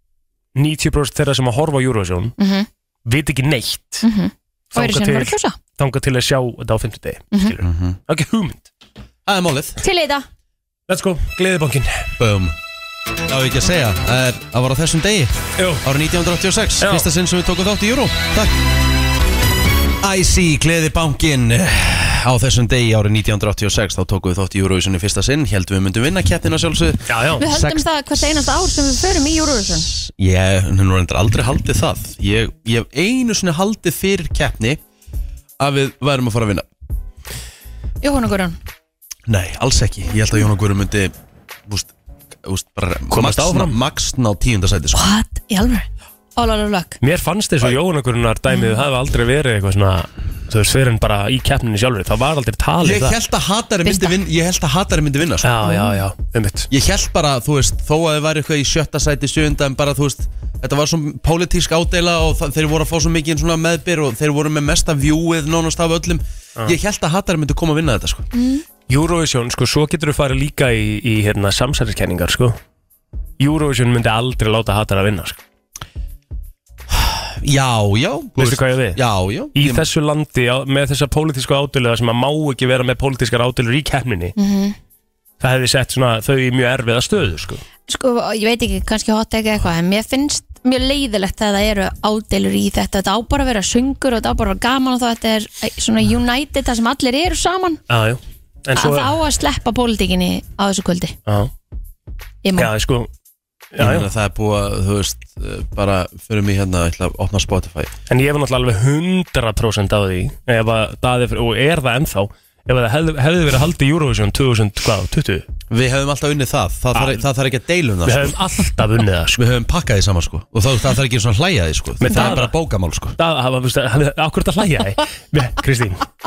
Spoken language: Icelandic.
90% þeirra sem að horfa á Eurovision veit ekki neitt Mhm. og eru þangað síðan bara að til, kjósa þanga til að sjá þetta á 50 degi Mhm. mm Mhm. það er ekki hugmynd Það er málið til í þetta let's go, gleðibankin Bum Það var ekki að segja, það er að var á þessum degi Jú. Árið 1986, Já. fyrsta sinn sem við tókum þátt í Júró Takk Æsi, gleði bankin Á þessum degi árið 1986 Þá tókum við þátt í Júróvísunni fyrsta sinn Heldum við myndum vinna keppnina sjálfsög já, já, Við höldum Sex- það hvert einasta ár sem við förum í Eurovision Ég, hún var endur aldrei haldið það Ég, ég hef einu sinni haldið fyrir keppni Að við værum að fara að vinna Jóhann og Guðrún Nei, alls ekki Ég held að Jón og Guðrun myndi Úst, úst, bara Komast max ná- áfram? Max ná tíundasæti sko. What? Í alveg? all out of luck Mér fannst þessu Jóhannakurunar Mm. dæmið það hafi aldrei verið eitthvað svona þú veist, fyrir en bara í keppninu sjálfur það var aldrei talið Ég það held að hatari myndi Birta. vinna, ég held að hatari myndi vinna sko. Já, já, já, einmitt Ég held bara, þú veist, þó að þið væri eitthvað í sjötta sæti, sjöunda En bara, þú veist, þetta var svo pólitísk ádeila Og það, þeir voru að fá svo mikið svona meðbyr Og þeir voru með mesta vjúið nánast af öllum Ah. Ég held að hatari myndi koma að vinna þetta sko. Eurovision, sko, svo getur þú farið líka í, í hérna, samsæriskenningar, sko Eurovision myndi aldrei láta hattar að vinna, sko Já, já þú Veistu veist, hvað ég á við? Já, já Í ég, þessu landi, á, með þessa pólitísku ádölu sem að má ekki vera með pólitískar ádölur í keppninni -hmm. það hefði sett svona, þau í mjög erfiða stöðu, sko sko, ég veit ekki, kannski hot ekki eitthvað en mér finnst mjög leiðilegt að það eru ádelur í þetta, þetta á bara að vera söngur og þetta á bara að vera gaman og þá þetta er eh, svona united, það sem allir eru saman Já, já En að svo, það á að sleppa pólitíkinni á þessu kvöldi já, ég má, já, sko ég Já, já, meina, Það er búið að, þú veist, eh, bara Fyrir mig hérna, ég ætla að opna Spotify En ég var náttúrulega alveg 100% á því ef að Daði, og er það ennþá ef að það hefði, hefði verið haldið í Eurovision 2020 Við hefum alltaf unnið það, það þarf það þarf ekki að deilum það Ah. Við sko. hefðum alltaf unnið það sko. Við höfum pakkað því saman sko Og það, það þarf ekki svona hlæjaði sko Með Það Daða. er bara bókamál sko Daði, hann var, veist, hann er akkurat að hlæja þig Við- Kristín,